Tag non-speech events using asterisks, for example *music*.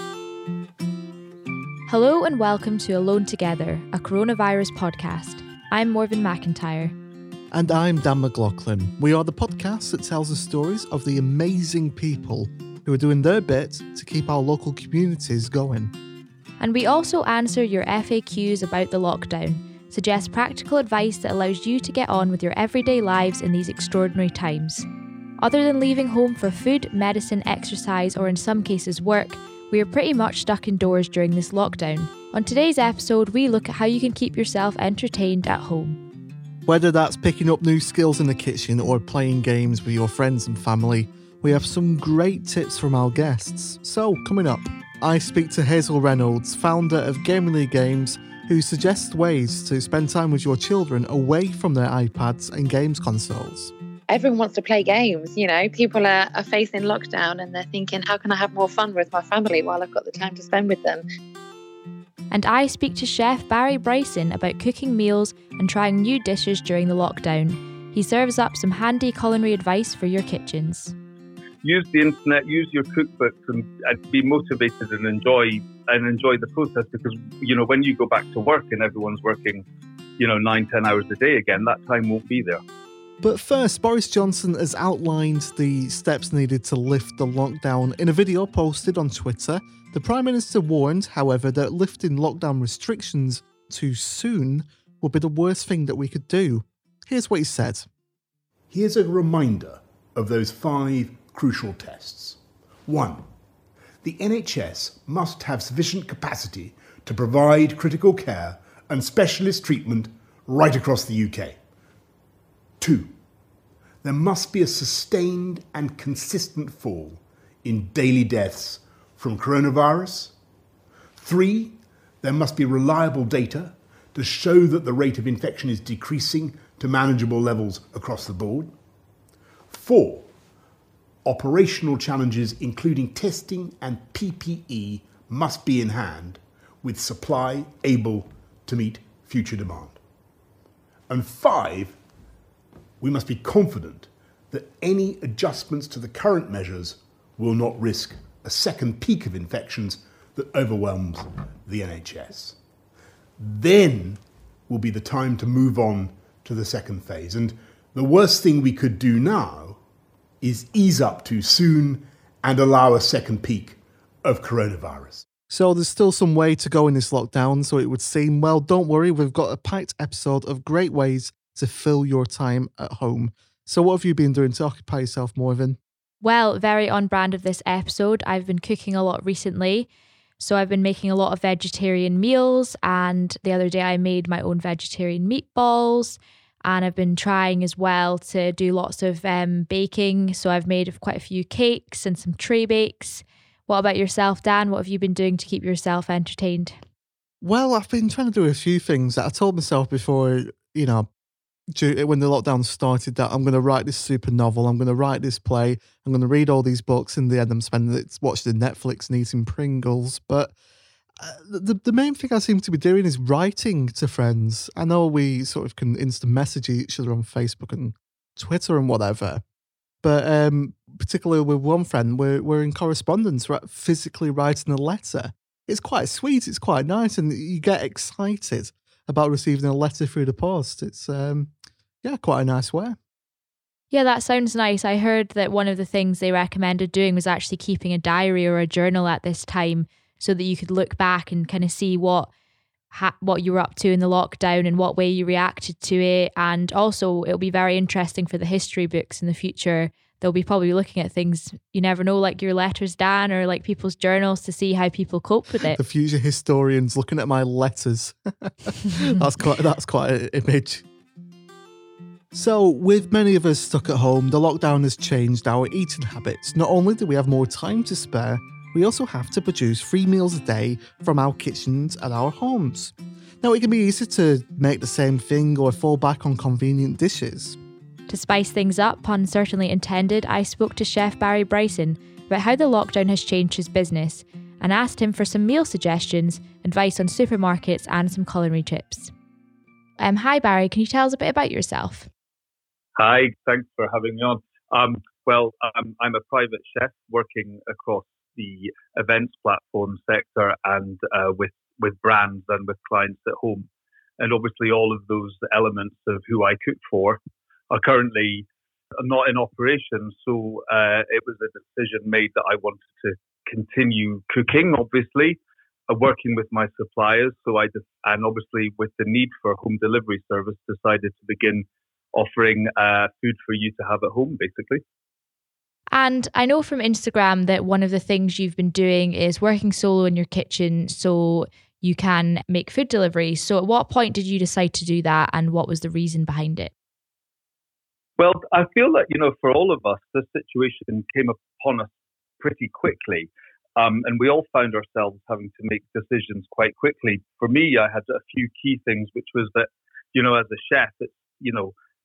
Hello and welcome to Alone Together, a coronavirus podcast. I'm Morven McIntyre. And I'm Dan McLaughlin. We are the podcast that tells the stories of the amazing people who are doing their bit to keep our local communities going. And we also answer your FAQs about the lockdown, suggest practical advice that allows you to get on with your everyday lives in these extraordinary times. Other than leaving home for food, medicine, exercise, or in some cases work, we are pretty much stuck indoors during this lockdown. On today's episode, we look at how you can keep yourself entertained at home. Whether that's picking up new skills in the kitchen or playing games with your friends and family, we have some great tips from our guests. So, coming up, I speak to Hazel Reynolds, founder of Gamely Games, who suggests ways to spend time with your children away from their iPads and games consoles everyone wants to play games. You know, people are, are facing lockdown and they're thinking, how can I have more fun with my family while I've got the time to spend with them? And I speak to Chef Barry Bryson about cooking meals and trying new dishes during the lockdown. He serves up some handy culinary advice for your kitchens. Use the internet, use your cookbooks, and, and be motivated and enjoy and enjoy the process because you know when you go back to work and everyone's working, you know, nine ten hours a day again, that time won't be there. But first, Boris Johnson has outlined the steps needed to lift the lockdown in a video posted on Twitter. The Prime Minister warned, however, that lifting lockdown restrictions too soon would be the worst thing that we could do. Here's what he said Here's a reminder of those five crucial tests. One, the NHS must have sufficient capacity to provide critical care and specialist treatment right across the UK. Two, there must be a sustained and consistent fall in daily deaths from coronavirus. Three, there must be reliable data to show that the rate of infection is decreasing to manageable levels across the board. Four, operational challenges, including testing and PPE, must be in hand with supply able to meet future demand. And five, we must be confident that any adjustments to the current measures will not risk a second peak of infections that overwhelms the NHS. Then will be the time to move on to the second phase. And the worst thing we could do now is ease up too soon and allow a second peak of coronavirus. So there's still some way to go in this lockdown, so it would seem. Well, don't worry, we've got a packed episode of great ways to fill your time at home. So, what have you been doing to occupy yourself, Morven? Well, very on brand of this episode. I've been cooking a lot recently. So, I've been making a lot of vegetarian meals. And the other day, I made my own vegetarian meatballs. And I've been trying as well to do lots of um, baking. So, I've made quite a few cakes and some tray bakes. What about yourself, Dan? What have you been doing to keep yourself entertained? Well, I've been trying to do a few things that I told myself before, you know, when the lockdown started that I'm going to write this super novel, I'm going to write this play, I'm going to read all these books. In the end, I'm spending it watching Netflix and eating Pringles. But uh, the the main thing I seem to be doing is writing to friends. I know we sort of can instant message each other on Facebook and Twitter and whatever, but um, particularly with one friend, we're we're in correspondence, right, physically writing a letter. It's quite sweet. It's quite nice, and you get excited about receiving a letter through the post. It's um, yeah, quite a nice way. Yeah, that sounds nice. I heard that one of the things they recommended doing was actually keeping a diary or a journal at this time so that you could look back and kind of see what ha- what you were up to in the lockdown and what way you reacted to it. And also, it'll be very interesting for the history books in the future. They'll be probably looking at things you never know, like your letters, Dan, or like people's journals to see how people cope with it. The future historians looking at my letters. *laughs* that's quite that's quite an image. So, with many of us stuck at home, the lockdown has changed our eating habits. Not only do we have more time to spare, we also have to produce three meals a day from our kitchens at our homes. Now, it can be easy to make the same thing or fall back on convenient dishes. To spice things up, pun certainly intended, I spoke to Chef Barry Bryson about how the lockdown has changed his business and asked him for some meal suggestions, advice on supermarkets, and some culinary tips. Um, hi, Barry, can you tell us a bit about yourself? Hi, thanks for having me on. Um, well, um, I'm a private chef working across the events platform sector and uh, with with brands and with clients at home. And obviously, all of those elements of who I cook for are currently not in operation. So uh, it was a decision made that I wanted to continue cooking, obviously, uh, working with my suppliers. So I just, and obviously with the need for home delivery service, decided to begin offering uh, food for you to have at home, basically. And I know from Instagram that one of the things you've been doing is working solo in your kitchen so you can make food deliveries. So, at what point did you decide to do that and what was the reason behind it? Well, I feel that, you know, for all of us, this situation came upon us pretty quickly. Um, and we all found ourselves having to make decisions quite quickly. For me, I had a few key things, which was that, you know, as a chef, it's, you know,